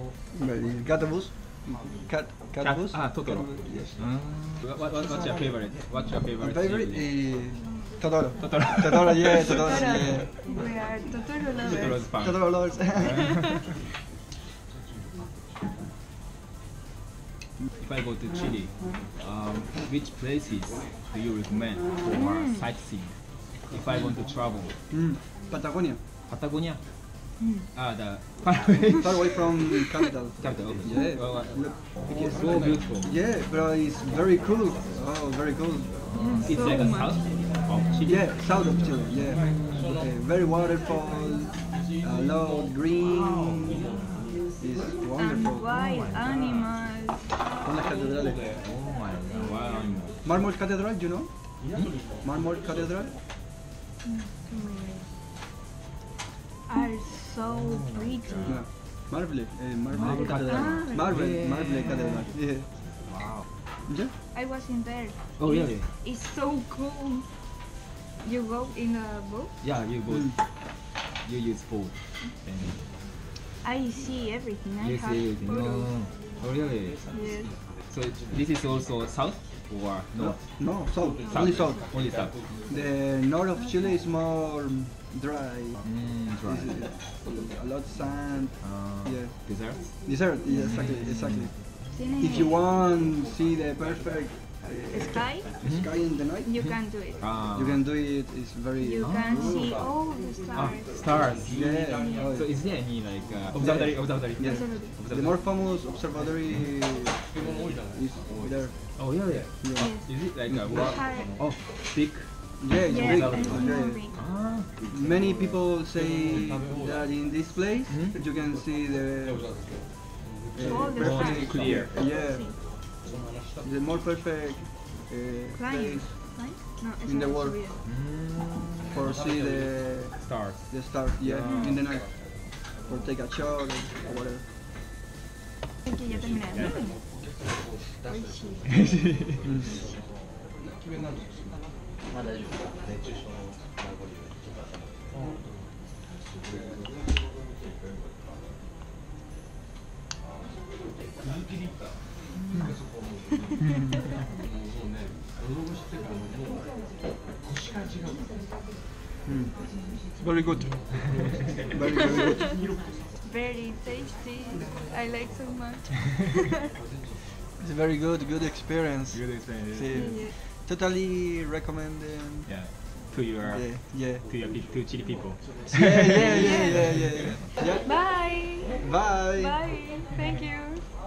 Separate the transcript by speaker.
Speaker 1: But it's Catabus. Cat, Catabus.
Speaker 2: ah, Totoro.
Speaker 1: Catabus, Yes.
Speaker 2: ー。What, what, what's your favorite? What's your favorite?
Speaker 1: My
Speaker 2: favorite?
Speaker 1: favorite
Speaker 2: Ghibli?
Speaker 1: is Totoro.
Speaker 2: Totoro.
Speaker 1: Totoro, yeah, Totoro,
Speaker 3: Totoro.
Speaker 1: yeah.
Speaker 3: We are Totoro
Speaker 2: Totoro's
Speaker 3: lovers.
Speaker 2: fan.
Speaker 1: Totoro Lords.
Speaker 2: If I go to Chile, um, which places do you recommend for sightseeing? If I want to travel,
Speaker 1: mm. Patagonia.
Speaker 2: Patagonia.
Speaker 3: Mm.
Speaker 2: Ah, the far away
Speaker 1: Far away from capital.
Speaker 2: capital.
Speaker 1: Yeah.
Speaker 2: Oh, uh,
Speaker 1: Look,
Speaker 2: it's so beautiful.
Speaker 1: Yeah, but it's very cool. Oh, very cool.
Speaker 2: It's
Speaker 3: So
Speaker 2: like a
Speaker 3: much.
Speaker 2: south of Chile.
Speaker 1: Yeah, south of Chile. Yeah, uh, very waterfall, a lot of green. It's
Speaker 3: And
Speaker 1: wonderful.
Speaker 3: wild animals.
Speaker 1: Con las catedrales.
Speaker 2: Oh my god! Wow.
Speaker 1: Marmol Cathedral, you know? Yeah. Marmol Cathedral.
Speaker 3: Are so pretty.
Speaker 1: No. Marble, uh, Marble
Speaker 2: Marble
Speaker 1: Cathedral.
Speaker 3: Cathedral.
Speaker 1: Marble,
Speaker 2: Yeah.
Speaker 1: Marble Cathedral. Yeah.
Speaker 2: Wow.
Speaker 1: Yeah.
Speaker 3: I was in there.
Speaker 2: Oh really?
Speaker 3: It's so cool. You go in a boat.
Speaker 2: Yeah, you go.
Speaker 1: Mm.
Speaker 2: You use boat. And
Speaker 3: I see everything. I
Speaker 2: you
Speaker 3: have
Speaker 2: see it.
Speaker 3: photos.
Speaker 2: No. Oh really?
Speaker 3: Yes.
Speaker 2: So this is also south or north?
Speaker 1: No, south. Only south.
Speaker 2: Only south.
Speaker 1: The north of Chile is more dry.
Speaker 2: Mm, dry.
Speaker 1: a lot of sand.
Speaker 2: Uh,
Speaker 1: Yeah.
Speaker 2: Deserts?
Speaker 1: Desert. Yeah, exactly, exactly.
Speaker 3: Tiene
Speaker 1: If you want to see the perfect
Speaker 3: sky,
Speaker 1: sky in the night,
Speaker 3: you can do it.
Speaker 2: Ah.
Speaker 1: you can do it. It's very.
Speaker 3: You can see all the
Speaker 2: Ah,
Speaker 3: stars.
Speaker 2: stars.
Speaker 1: Yeah. oh,
Speaker 2: So is there any like uh, observatory? Observatory.
Speaker 1: Yeah.
Speaker 3: Absolutely.
Speaker 1: The more famous observatory is there.
Speaker 2: Oh yeah, yeah.
Speaker 1: Yeah,
Speaker 3: Yes.
Speaker 2: Is it like a what? Oh, big.
Speaker 1: yeah it's
Speaker 3: Yes,
Speaker 1: big.
Speaker 3: and
Speaker 1: Yeah.
Speaker 3: big.
Speaker 2: Ah.
Speaker 1: Many people say that in this place
Speaker 2: Hmm?
Speaker 1: you can see the uh,
Speaker 3: All the
Speaker 2: More
Speaker 3: stars.
Speaker 2: clear.
Speaker 1: yeah the more perfect uh, place
Speaker 3: No,
Speaker 1: In the world.
Speaker 3: subida.
Speaker 2: Mm.
Speaker 1: for see the
Speaker 2: Stars.
Speaker 1: the stars yeah
Speaker 2: Yeah.
Speaker 1: in the night or take a shot or whatever.
Speaker 3: Que ya terminé. Mm. Oishi.
Speaker 1: うん。Very good. very very good.
Speaker 3: Very tasty. I like so much.
Speaker 1: It's a very good good experience.
Speaker 2: Good experience.
Speaker 1: Sí. Totally recommend them.
Speaker 2: Yeah. To your
Speaker 1: Yeah, yeah.
Speaker 2: to your to Chile people.
Speaker 1: Yeah, yeah, yeah, yeah, yeah. Yeah.
Speaker 3: Bye.
Speaker 1: Bye.
Speaker 3: Bye. Thank you.